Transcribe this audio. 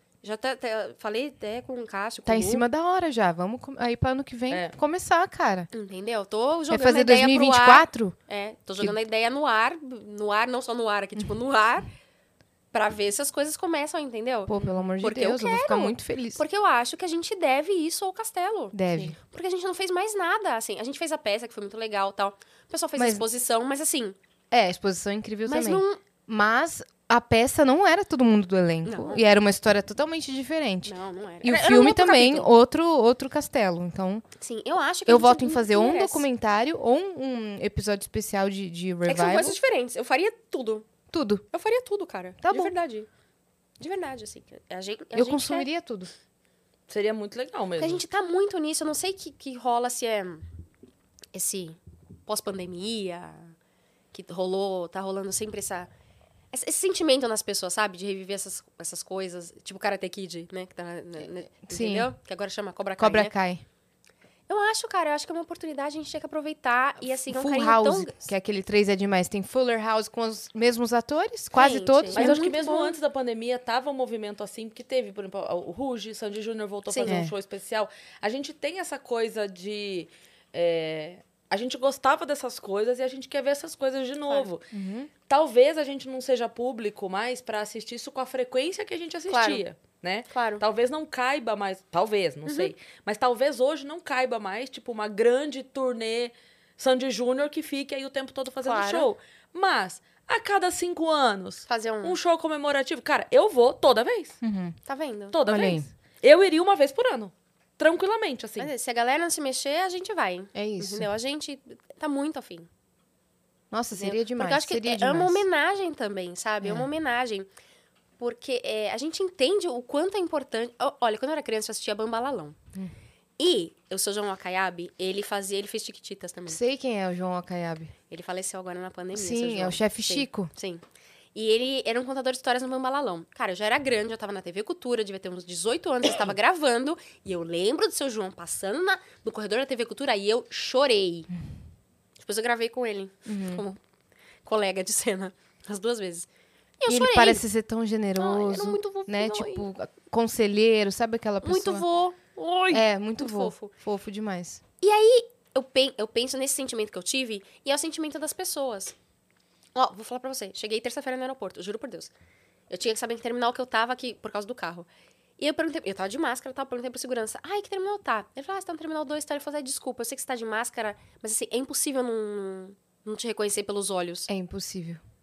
Já até, até- falei até com o Cássio. com Tá o em Lu, cima da hora já. Vamos com- aí para ano que vem É. começar, cara. Entendeu? Tô Vai jogando a fazer ideia pro ar. 2024? É, tô jogando a ideia no ar. No ar, não só no ar aqui, tipo, no ar. Pra ver se as coisas começam, entendeu? Pô, pelo amor de Porque eu Deus, eu, vou ficar quero. muito feliz. Porque eu acho que a gente deve isso ao castelo. Deve. Porque a gente não fez mais nada, assim. A gente fez a peça, que foi muito legal tal. O pessoal fez a Mas- exposição, mas assim... É, a exposição é incrível Mas também. não... Mas a peça não era todo mundo do elenco. Não. E era uma história totalmente diferente. Não, não era. E o Era- era um filme outro também, capítulo. outro outro castelo. Então, Sim, eu acho que a eu gente voto em fazer um merece. documentário ou um episódio especial de, de É que são revival. coisas diferentes. Eu faria tudo. Tudo. Eu faria tudo, cara. Tá de bom. verdade. De verdade, assim. A gente, a eu gente quer- consumiria tudo. Seria muito legal Porque mesmo. a gente tá muito nisso. Eu não sei que, que rola se é esse pós-pandemia que rolou, tá rolando sempre essa. Esse, esse sentimento nas pessoas, sabe? De reviver essas, essas coisas. Tipo o Karate Kid, né? Que tá na- na- na- Sim. Entendeu? Que agora chama Cobra Kai. Cobra né? Kai. Eu acho, cara, eu acho que é uma oportunidade, a gente tem que aproveitar. E assim, é um Full carinho House, tão. que é aquele 3 é demais. Tem Fuller House com os mesmos atores, quase Gente, todos. né? Mas É acho que muito mesmo bom. antes da pandemia tava um movimento assim, porque teve, por exemplo, o Ruge, Sandy Júnior voltou a Sim. fazer um É. show especial. A gente tem essa coisa de. é, a gente gostava dessas coisas e a gente quer ver essas coisas de novo. Uhum. Talvez a gente não seja público mais pra assistir isso com a frequência que a gente assistia, né? Claro. Tá. Talvez não caiba mais, talvez, Uhum. não sei. Mas talvez hoje não caiba mais, tipo, uma grande turnê Sandy Júnior que fique aí o tempo todo fazendo Claro. show. Mas, a cada cinco anos, Fazer um. um show comemorativo, cara, eu vou toda vez. Uhum. Tá vendo? Toda Olha vez. Eu iria uma vez por ano. Tranquilamente, assim. Mas é, se a galera não se mexer, a gente vai. hein? É isso. Entendeu? A gente tá muito afim. Nossa, entendeu? seria demais. Porque eu acho que seria é, é demais. uma homenagem também, sabe? É, uma homenagem. Porque é, a gente entende o quanto é importante. Ó, Olha, quando eu era criança, eu assistia Bambalalão. Hum. E eu sou João Acaiabe, ele fazia, ele fez Tiquititas também. Sei quem é o João Acaiabe. Ele faleceu agora na pandemia. seu Sim, é João. o chefe Sim. Chico. Sim. E ele era um contador de histórias no Bambalalão. Cara, eu já era grande, eu tava na TV Cultura, eu devia ter uns 18 anos, eu estava gravando. E eu lembro do seu João passando na- no corredor da TV Cultura e eu chorei. Depois eu gravei com ele, Uhum. como colega de cena, as duas vezes. E eu E ele chorei. parece ser tão Ai, generoso. era é muito fofinho. né? ai, Tipo, conselheiro, sabe aquela pessoa? muito vô. Oi. É, muito, muito fofo. Fofo demais. eu, pen- eu penso nesse sentimento que eu tive e é o sentimento das pessoas. Ó, vou falar pra você. Cheguei terça-feira no aeroporto, juro por Deus. Eu tinha que saber em que terminal que eu tava aqui por causa do carro. E eu perguntei, eu tava de máscara, tá? Eu perguntei pro segurança, ai, que terminal tá? Ele falou, ah, você tá no terminal 2, tá? Ele falou, "Ah, desculpa, eu sei que você tá de máscara, mas assim, é impossível não, não te reconhecer pelos olhos. É impossível.